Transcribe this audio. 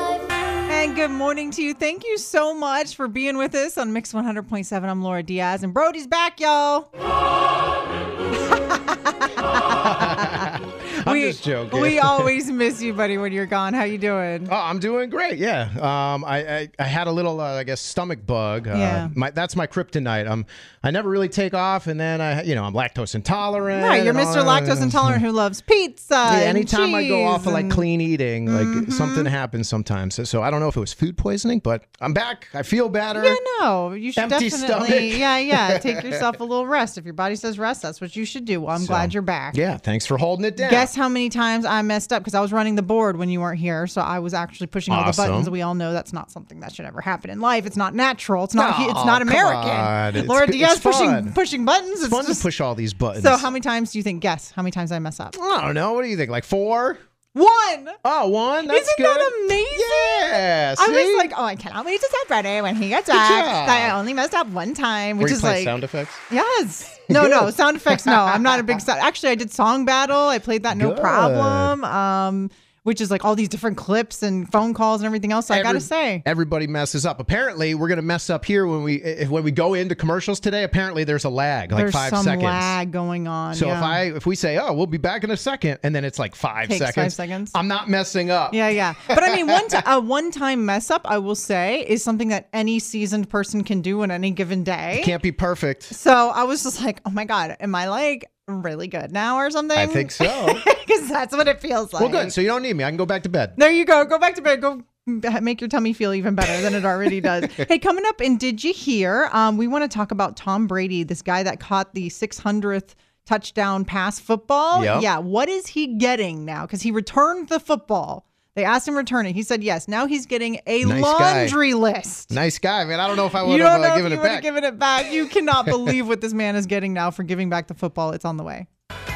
And good morning to you. Thank you so much for being with us on Mix 100.7. I'm Laura Diaz, and Brody's back, y'all. I'm we, just joking. We always miss you, buddy, when you're gone. How you doing? Oh, I'm doing great. Yeah. Um, I, I, I had a little, uh, I guess, stomach bug. Uh, Yeah. My, that's my kryptonite. Um, I never really take off, and then I, you know, I'm lactose intolerant. Right, you're Mr. Lactose Intolerant who loves pizza. Yeah, anytime I go off of like Mm-hmm. clean eating, like something happens sometimes. So, so I don't know if it was food poisoning, but I'm back. I feel better. Yeah, no, you should Empty definitely, stomach. yeah, yeah, take yourself a little rest. If your body says rest, that's what you should do. Well, I'm glad you're back. Yeah, thanks for holding it down. Guess how many times I messed up because I was running the board when you weren't here, so I was actually pushing all the buttons. We all know that's not something that should ever happen in life. It's not natural. It's not. it's Oh, not American. It's Laura good- Diaz it's pushing fun. pushing buttons. It's fun just, to push all these buttons. So how many times do you think? Guess how many times I mess up? I don't know. What do you think? Like four? One. Oh, one. That's Isn't good. that amazing? Yeah. I was like, oh, I cannot wait to tell Freddie when he gets back. that I only messed up one time, which you is like sound effects. Yes. No, no, sound effects. No, I'm not a big sound. Actually, I did song battle. I played that no Good. problem. Um, which is like all these different clips and phone calls and everything else. So I gotta say, everybody messes up. Apparently, we're gonna mess up here when we if, when we go into commercials today. Apparently, there's a lag, like there's five some seconds. lag going on. So yeah. if I if we say, oh, we'll be back in a second, and then it's like five Takes five seconds, seconds. I'm not messing up. yeah, yeah. But I mean, one t- a one time mess up, I will say, is something that any seasoned person can do on any given day. Can't be perfect. So I was just like, oh my god, am I like really good now or something? I think so. because that's what it feels like. well, good. So you don't need me. I can go back to bed. There you go. Go back to bed. Go make your tummy feel even better than it already does. hey, coming up, and did you hear? Um, we want to talk about Tom Brady, this guy that caught the 600th touchdown pass football. Yep. Yeah. What is he getting now? Because he returned the football. They asked him to return it. He said yes. Now he's getting a Nice guy. laundry list. Nice guy, man. I don't know if I would have don't know uh, if given you it back. given it back. You cannot believe what this man is getting now for giving back the football. It's on the way.